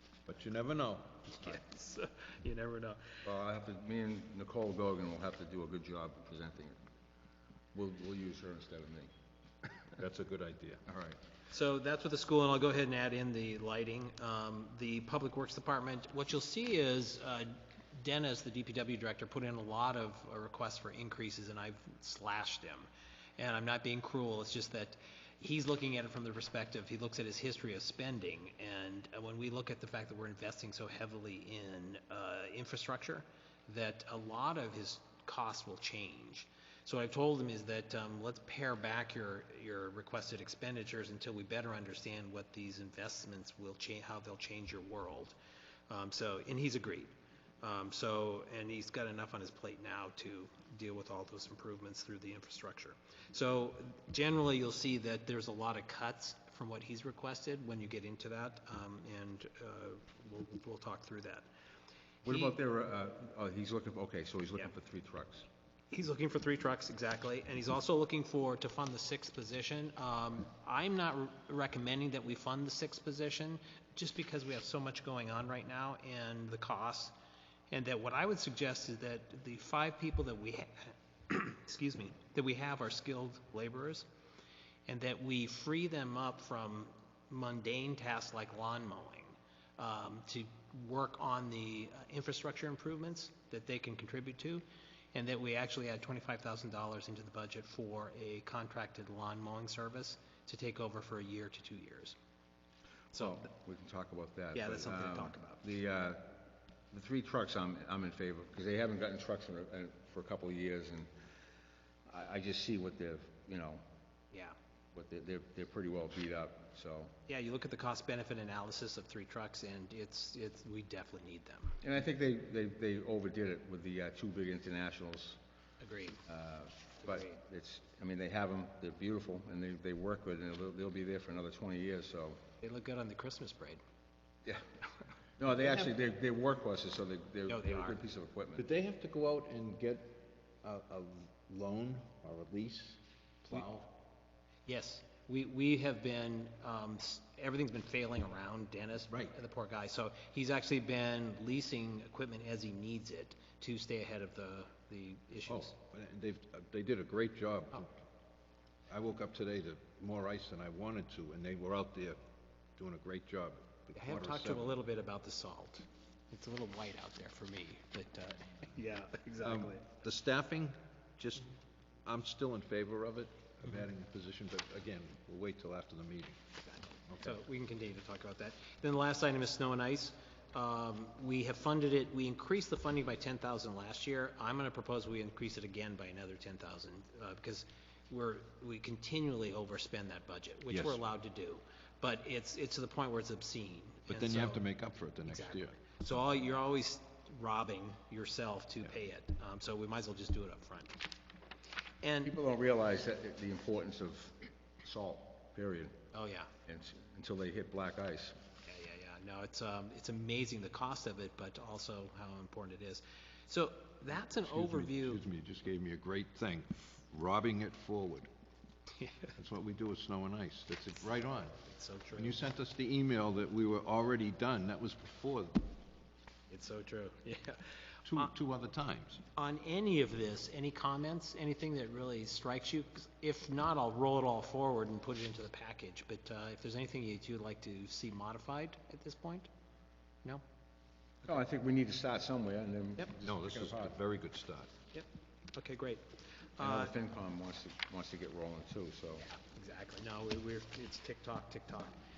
But you never know. Yes, you never know. Well, I have to, me and Nicole Gogan will have to do a good job presenting it. We'll, we'll use her instead of me. That's a good idea. All right. So that's with the school, and I'll go ahead and add in the lighting. Um, The Public Works Department, what you'll see is uh, Dennis, the DPW director, put in a lot of uh, requests for increases, and I've slashed him. And I'm not being cruel, it's just that he's looking at it from the perspective, he looks at his history of spending, and uh, when we look at the fact that we're investing so heavily in uh, infrastructure, that a lot of his costs will change. So what I've told them is that, um, let's pare back your, your requested expenditures until we better understand what these investments will change, how they'll change your world. Um, so, and he's agreed. Um, so, and he's got enough on his plate now to deal with all those improvements through the infrastructure. So generally, you'll see that there's a lot of cuts from what he's requested when you get into that, um, and, uh, we'll, we'll talk through that. What He- about their, uh, oh, he's looking, for okay, so he's looking Yeah. for three trucks. He's looking for three trucks, exactly, and he's also looking for, to fund the sixth position. Um, I'm not re- recommending that we fund the sixth position, just because we have so much going on right now and the costs. And that what I would suggest is that the five people that we, ha- excuse me, that we have are skilled laborers, and that we free them up from mundane tasks like lawn mowing um, to work on the uh, infrastructure improvements that they can contribute to, and that we actually add $25,000 into the budget for a contracted lawn mowing service to take over for a year to two years. So. We can talk about that. Yeah, but, that's something to um, talk about. The, uh, the three trucks, I'm, I'm in favor, because they haven't gotten trucks in, a- in- for a couple of years, and I, I just see what they've, you know, Yeah. what they, they're, they're pretty well beat up, so. Yeah, you look at the cost-benefit analysis of three trucks, and it's, it's, we definitely need them. And I think they, they, they overdid it with the, uh, two big internationals, Agreed. uh, but Agreed. it's, I mean, they have them, they're beautiful, and they, they work with, it, and they'll, they'll be there for another twenty years, so. They look good on the Christmas parade. Yeah. No, they actually, they're, they're workhorses, so they, they're, No, they they're a are. good piece of equipment. Did they have to go out and get a, a loan or a lease plow? Yes, we, we have been, um, s- everything's been failing around Dennis. Right. The poor guy, so he's actually been leasing equipment as he needs it to stay ahead of the, the Oh, issues. and they've, they did a great job. I woke up today to more ice than I wanted to, and they were out there doing a great job. at I have quarter talked to him a seven. little bit about the salt. It's a little white out there for me, but, uh, yeah, exactly. Um, The staffing, just, I'm still in favor of it, of Mm-hmm. adding a position, but again, we'll wait till after the meeting. So we can continue to talk about that. Then the last item is snow and ice. Um, We have funded it, we increased the funding by 10,000 last year. I'm going to propose we increase it again by another 10,000 uh, because we're, we continually overspend that budget, which Yes. we're allowed to do. But it's, it's to the point where it's obscene. But And then you have so- to make up for it the next Exactly. year. So all, you're always robbing yourself to pay it. Um, So we might as well just do it up front. And, People don't realize that, the- the importance of salt, period, oh, yeah. and, s- until they hit black ice. Yeah, yeah, yeah. No, it's, um, it's amazing the cost of it, but also how important it is. So that's an Excuse me, overview. Excuse me, you just gave me a great thing, robbing it forward. Yeah, That's what we do with snow and ice, that's it, right on. It's so When true. you sent us the email that we were already done, that was before, It's so true. Yeah. two, two other times. On any of this, any comments, anything that really strikes you? 'Cause If not, I'll roll it all forward and put it into the package. But, uh, if there's anything that you'd like to see modified at this point? No? No, I think we need to start somewhere, and then. Yep. just No, pick this it is apart. a very good start. Yep. Okay, great. I know Uh, the FinCom wants to, wants to get rolling too, so. Exactly, no, we- we're, it's tick-tock, tick-tock.